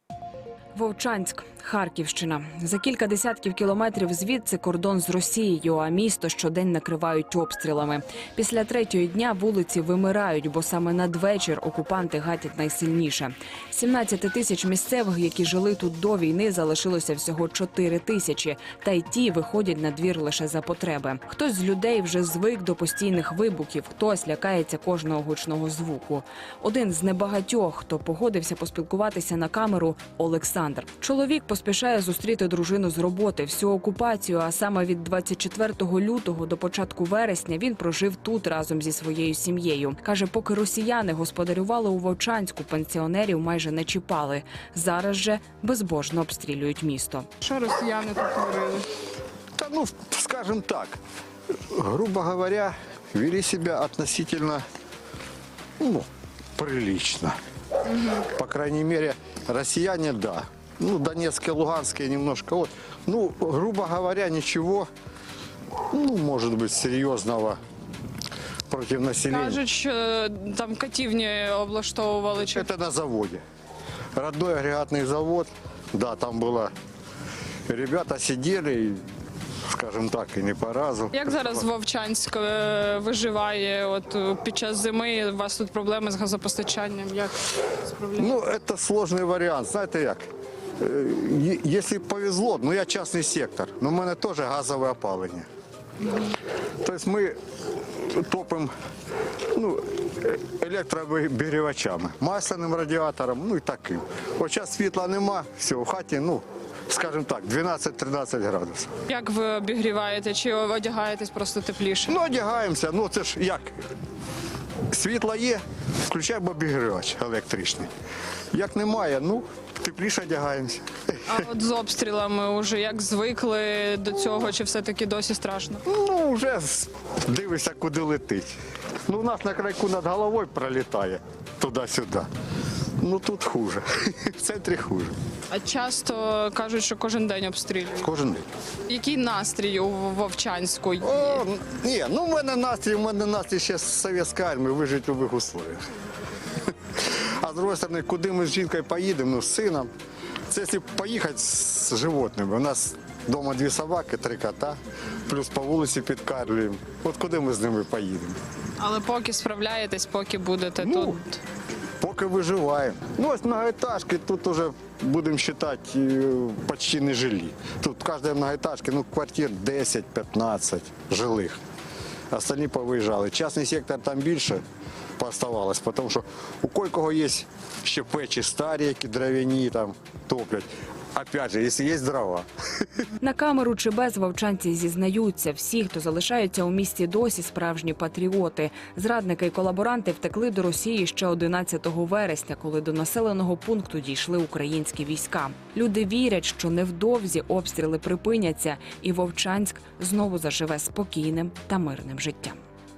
Вовчанськ, Харківщина. За кілька десятків кілометрів звідси кордон з Росією, а місто щодень накривають обстрілами. Після третього дня вулиці вимирають, бо саме надвечір окупанти гатять найсильніше. 17 тисяч місцевих, які жили тут до війни, залишилося всього 4 тисячі. Та й ті виходять на двір лише за потреби. Хтось з людей вже звик до постійних вибухів, хтось лякається кожного гучного звуку. Один з небагатьох, хто погодився поспілкуватися на камеру, Олександр. Чоловік поспішає зустріти дружину з роботи. Всю окупацію, а саме від 24 лютого до початку вересня, він прожив тут разом зі своєю сім'єю. каже, поки росіяни господарювали у Вовчанську, пенсіонерів майже не чіпали. Зараз же безбожно обстрілюють місто. Що росіяни тут говорили? Да, ну, скажем так, грубо говоря, вели себя относительно, ну, прилично. По крайней мере, россияне, да. ну, Донецкая, Луганская немножко. Вот. Ну, грубо говоря, ничего, ну, может быть, серьезного против населения. Кажуть, там катівні облаштовували. Чи... Это на заводе. Родной агрегатный завод, да, там было. Ребята сидели, скажем так, и не по разу. Як зараз Вовчанськ выживает виживає от, е, під час зими? У вас тут проблемы с газопостачанием, Як? Ну, это сложный вариант. Знаете как? Е, є- Якщо повезло, ну я частний сектор, но в мене теж газове опалення. Тобто ми топимо ну, е- електрообігрівачами, масляним радіатором, ну і таким. От зараз світла нема, все, в хаті, ну, скажімо так, 12-13 градусів. Як ви обігріваєте? Чи одягаєтесь просто тепліше? Ну, одягаємося, ну це ж як? Світло є, включаємо обігрівач електричний. Як немає, ну, тепліше одягаємося. А от з обстрілами вже як звикли до цього, чи все-таки досі страшно? Ну, вже дивишся, куди летить. Ну, у нас на крайку над головою пролітає туди-сюди. Ну тут хуже. В центрі хуже. А часто кажуть, що кожен день обстрілюють. Кожен день. Який настрій у Вовчанську? О, ні, ну в мене настрій, у мене настрій ще з совєтської армії вижити в любих условиях. А з іншої сторони, куди ми з жінкою поїдемо, ну, з сином. Це якщо поїхати з животними. У нас вдома дві собаки, три кота, плюс по вулиці підкарлюємо. От куди ми з ними поїдемо? Але поки справляєтесь, поки будете Ну, тут. Поки виживаємо. Ну, ось многоэтажки тут уже, будемо вважати, е, почти не жилі. Тут в кожній многоэтажці, ну, квартир 10-15 жилих. Остальні повиїжджали. Частний сектор там більше пооставалось, тому що у кого є ще печі старі, які дровяні там топлять. Опять же, якщо є дрова. На камеру чи без вовчанці зізнаються всі, хто залишаються у місті досі, справжні патріоти. Зрадники і колаборанти втекли до Росії ще 11 вересня, коли до населеного пункту дійшли українські війська. Люди вірять, що невдовзі обстріли припиняться, і Вовчанськ знову заживе спокійним та мирним життям.